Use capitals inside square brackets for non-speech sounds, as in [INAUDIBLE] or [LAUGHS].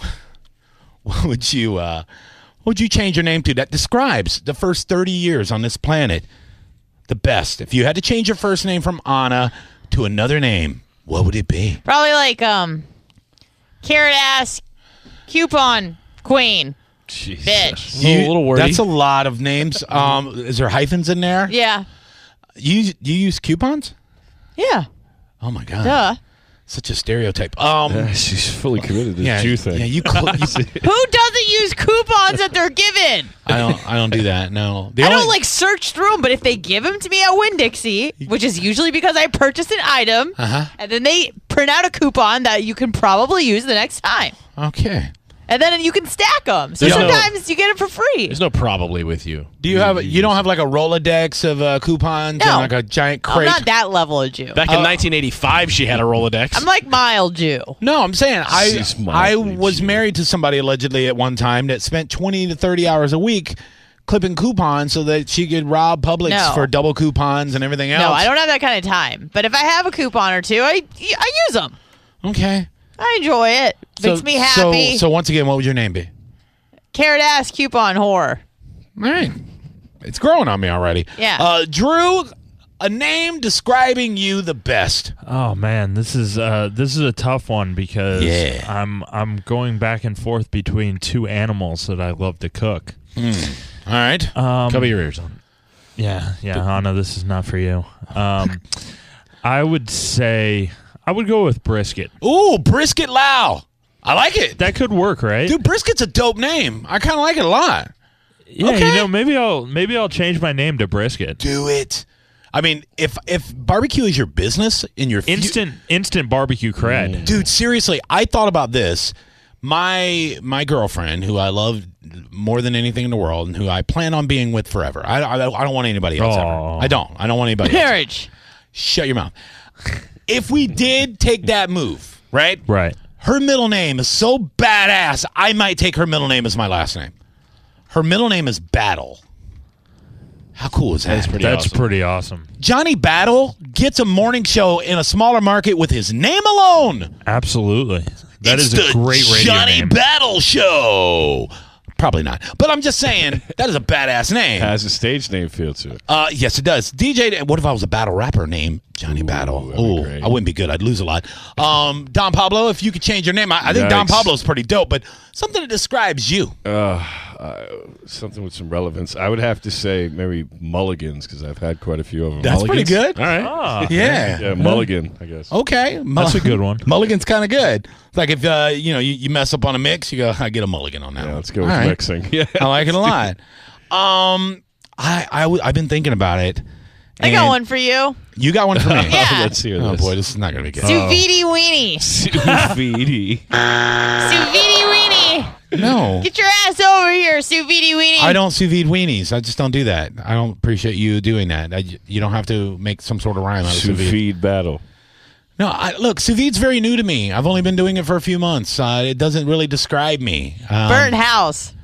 what would you uh, what would you change your name to that describes the first 30 years on this planet the best? If you had to change your first name from Anna to another name, what would it be? Probably like um carrot ass coupon queen. Bitch. A little- little wordy. That's a lot of names. [LAUGHS] Um, is there hyphens in there? Yeah. You you use coupons? Yeah. Oh my god! Duh. Such a stereotype. Um, She's fully committed to yeah, this Jew thing. yeah. You, [LAUGHS] cl- you Who doesn't use coupons that they're given? I don't. I don't do that. No. The [LAUGHS] I don't only- like search through them, but if they give them to me at Winn Dixie, which is usually because I purchased an item, and then they print out a coupon that you can probably use the next time, Okay. and then you can stack them. So There's no- sometimes you get it for free. There's no probably with you. Do you have? You don't have like a Rolodex of uh, coupons No. and like a giant I'm crate? not that level of Jew. Back in 1985, she had a Rolodex. I'm like mild Jew. no, I'm saying I She's mildly I was cheating. married to somebody allegedly at one time that spent 20 to 30 hours a week clipping coupons so that she could rob Publix No. for double coupons and everything else. No, I don't have that kind of time. But if I have a coupon or two, I I use them. Okay. I enjoy it. Makes So- me happy. So, so once again, what would your name be? Carrot ass coupon whore. All right. It's growing on me already. Yeah. Uh, Drew, a name describing you the best. Oh man, this is uh, this is a tough one because Yeah. I'm I'm going back and forth between two animals that I love to cook. All right. Um, Cover your ears on. Yeah, yeah, Hannah, this is not for you. Um, [LAUGHS] I would say I would go with brisket. Ooh, Brisket Lau. I like it. That could work, right? Dude, Brisket's a dope name. I kind of like it a lot. yeah, okay. you know, maybe I'll maybe I'll change my name to brisket. Do it. I mean, if if barbecue is your business in your fu- Instant instant barbecue cred. dude, seriously, I thought about this. My my girlfriend, who I love more than anything in the world, and who I plan on being with forever. I, I, I don't want anybody else. Aw. Ever. I don't. I don't want anybody. [LAUGHS] else. Marriage. Shut your mouth. If we did take that move, right? Right. Her middle name is so badass. I might take her middle name as my last name. Her middle name is Battle. How cool is that? That's pretty That's awesome. pretty awesome. Johnny Battle gets a morning show in a smaller market with his name alone. Absolutely. That it's is the a great radio Johnny name. Battle show. Probably not, but I'm just [LAUGHS] saying that is a badass name. Has a stage name feel to it. Uh, yes, it does. DJ. What if I was a battle rapper named Johnny Battle? that'd be Oh, great. I wouldn't be good. I'd lose a lot. Um, Don Pablo. If you could change your name, I, I think Don Yikes. Pablo's pretty dope. But something that describes you. Something with some relevance. I would have to say maybe Mulligans because I've had quite a few of them. That's pretty Mulligans? good. All right. Ah, Yeah. Oh. Yeah, Mulligan, I guess. Okay, That's a good one. Mulligan's kind of good. It's like if uh, you know you, you mess up on a mix, you go, I get a mulligan on that. Yeah, one." let's go All with right. mixing. Yeah. I like it a lot. Um, I I w- I've been thinking about it. I got and one for you. You got one for [LAUGHS] me. Yeah. [LAUGHS] Let's hear Oh this. boy, this is not gonna be good. Suvidi weenie. [LAUGHS] Suvidi. Suvidi weenie. no, Get your ass over here, sous vide weenie. I don't sous vide weenies. I just don't do that. I don't appreciate you doing that. I, you don't have to make some sort of rhyme out of sous Sous vide. vide battle. No, I, look, sous vide's very new to me. I've only been doing it for a few months. Uh, it doesn't really describe me. Um, Burnt house.